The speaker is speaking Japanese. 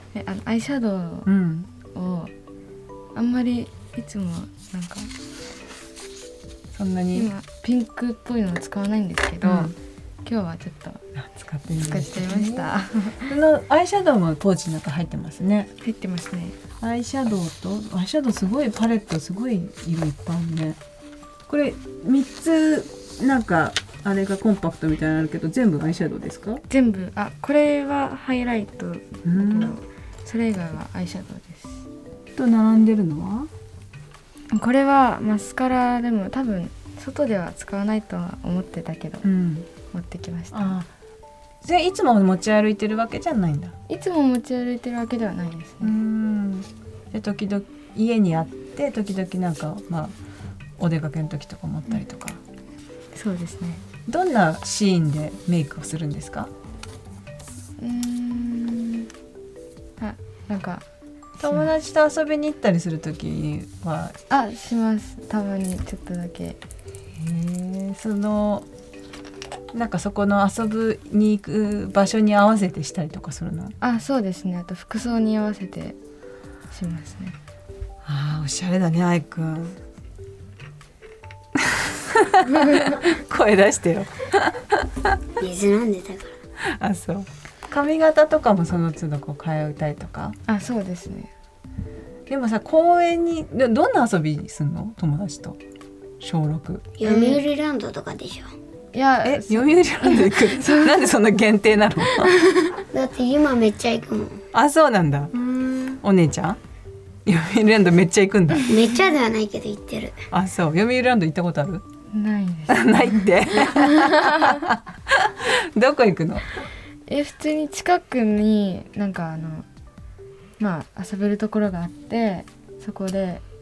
えあのアイシャドウうんをあんまりいつもなんかそんなに今ピンクっぽいのを使わないんですけど、うん今日はちょっとあ使ってみま使っちゃいました。このアイシャドウもポーチの中入ってますね。入ってますね。アイシャドウとアイシャドウすごいパレットすごい色いっぱいあるね。これ三つなんかあれがコンパクトみたいなのあるけど全部アイシャドウですか？全部あこれはハイライトだけど、うんそれ以外はアイシャドウです。と並んでるのは？これはマスカラでも多分外では使わないとは思ってたけど、ん。持ってきました。ああ。でいつも持ち歩いてるわけじゃないんだ。いつも持ち歩いてるわけではないですね。ん。で時々家にあって時々なんかまあお出かけの時とか持ったりとか。そうですね。どんなシーンでメイクをするんですか？うーん。あなんか友達と遊びに行ったりする時はあします。たまにちょっとだけ。へえそのなんかそこの遊ぶに行く場所に合わせてしたりとかするのあそうですねあと服装に合わせてしますねあーおしゃれだねアイく ん声出してよ水飲んでたかあそう髪型とかもその都度こう変えたりとかあそうですねでもさ公園にどどんな遊びすんの友達と小6ら読売ランドとかでしょいやえそ読売ランド行くなんでそんな限定なのだって今めっちゃ行くもんあそうなんだお姉ちゃん読売ランドめっちゃ行くんだめっちゃではないけど行ってるあそう読売ランド行ったことある ないですないって どこ行くのえ普通に近くになんかあのまあ遊べるところがあってそこで